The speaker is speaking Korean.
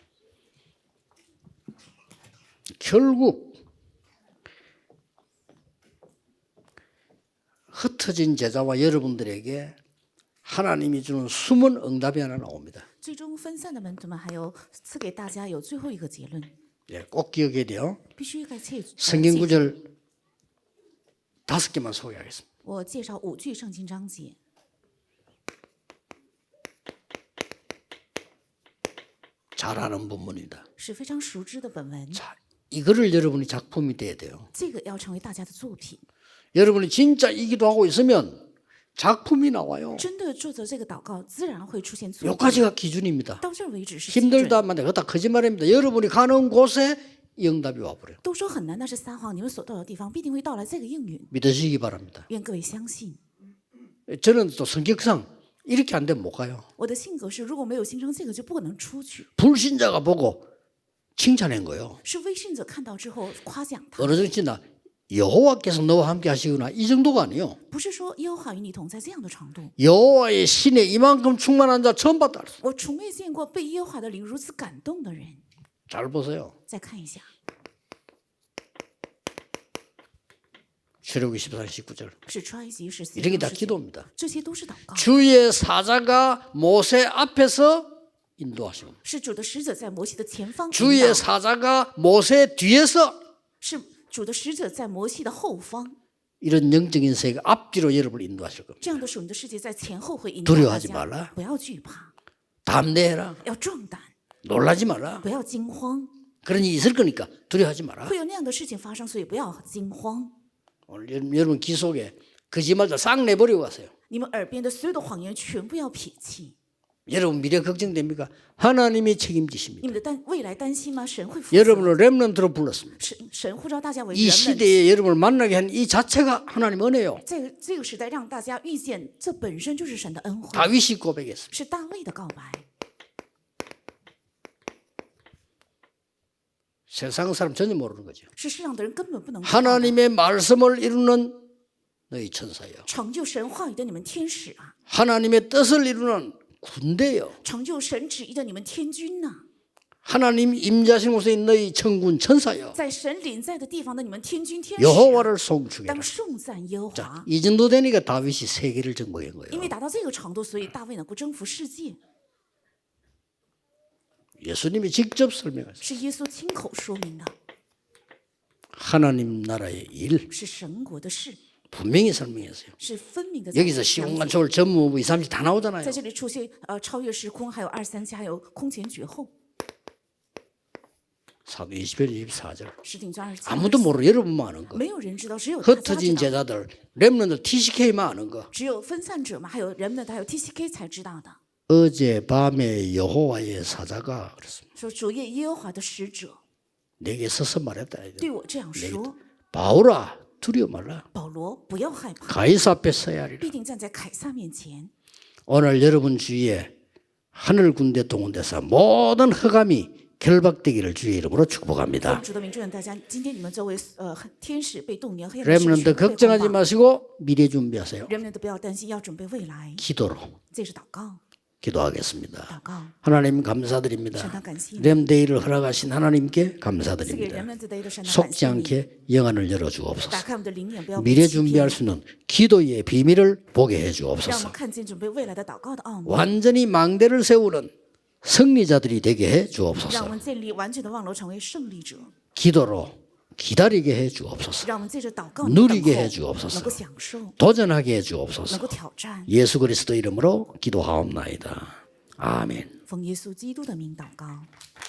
결국 흩어진 제자와 여러분들에게 하나님이 주는 숨은 응답이 하나 나옵니다. 最终分散的门徒们还有赐给大家有最后一个结论， 예, 꼭 기억해야 돼요. 必须该切呃记 성경 구절 다섯 개만 소개하겠습니다. 我介绍五句圣经章节。잘아는 본문이다是非常熟知的本文。자 이거를 여러분이 작품이 돼야 돼요这个要成为大家的作品。여러분이 진짜 이 기도하고 있으면 작품이 나와요真的做着这个祷告，自然会出现作品。여기까지가 기준입니다到这为止是힘들다만내가 다 거짓말입니다 여러분이 가는 곳에 응답이 와버려요. 都说很难，那是撒谎。你们所到的地方必定会到来这个应允。 믿으시기 바랍니다. 愿各位相信。 저는 또 성격상 이렇게 안 되면 못 가요. 我的性格是，如果没有形成这个，就不能出去。 불신자가 보고 칭찬한 거예요. 是微信者看到之后夸奖他， 어느 정도나 여호와께서 너와 함께 하시구나 이 정도가 아니요. 不是说耶和华与你同在这样的程度。 여호와의 신에 이만큼 충만한 자 처음 봤다. 그랬어요. 我从未见过被耶和华的灵如此感动的人。 잘 보세요. 출애굽 14장 19절. 이게 다 기도입니다. 주의 사자가 모세 앞에서 인도하십니다. 주의 사자가 모세 뒤에서 이런 영적인 세계 앞뒤로 여러분을 인도하실 겁니다. 두려워하지 말라. 담대해라. 要壮胆， 놀라지 마라. 그런 일이 있을 거니까 두려워하지 마라. 会有那样的事情发生，所以不要惊慌。 오늘 여러분- 여러분 귀 속에 거짓말도 싹 내버리고 가세요. 你们耳边的所有的谎言全部要撇弃。 여러분 미래 걱정됩니까? 하나님이 책임지십니다. 여러분을 렘넌트로 불렀습니다.神神呼召大家为이 시대에 여러분을 만나게 한 이 자체가 하나님 은혜요. 这个, 다윗이 고백했습니다. 세상 사람 전혀 모르는 거죠. 하나님의 말씀을 이루는 너희 천사요. 하나님의 뜻을 이루는 군대요. 하나님 임자신 곳에 있는 너희 천군 천사요. 여호와를 송축해라. 자, 이 정도 되니까 다윗이 세계를 정복한 거예요. 예수님이 직접 설명하셨어요. 是耶稣亲口说明的， 하나님 나라의 일是神国的事， 분명히 설명했어요. 是分明的。 여기서 시공간 초월 전무부 2, 3시 다 나오잖아요. 在这里出现呃超越时空，还有二三七，还有空前绝后。 사도 21, 24절. 十顶章二十七， 아무도 모르 여러분만 아는 거. 没有人知道，只有他他知 흩어진 道， 제자들 렘넌들 TCK만 아는 거. 只有分散者嘛，还有人们的，还有 TCK 才知道的。 어제 밤에 여호와의 사자가 그랬습니다. 내게 서서 말했다. 바울아 두려워 말라. 가이사 앞에 서야 하리라. 오늘 여러분 주위에 하늘 군대 동원돼서 모든 허감이 결박되기를 주의 이름으로 축복합니다. 렘런드 걱정하지 마시고 미래 준비하세요. 기도로. 기도하겠습니다. 하나님 감사드립니다. 렘데이를 허락하신 하나님께 감사드립니다. 속지 않게 영안을 열어주옵소서. 미래 준비할 수는 기도의 비밀을 보게 해주옵소서. 완전히 망대를 세우는 승리자들이 되게 해주옵소서. 기도로 기다리게 해 주옵소서. 누리게 해 주옵소서. 도전하게 해 주옵소서. 예수 그리스도 이름으로 기도하옵나이다. 아멘.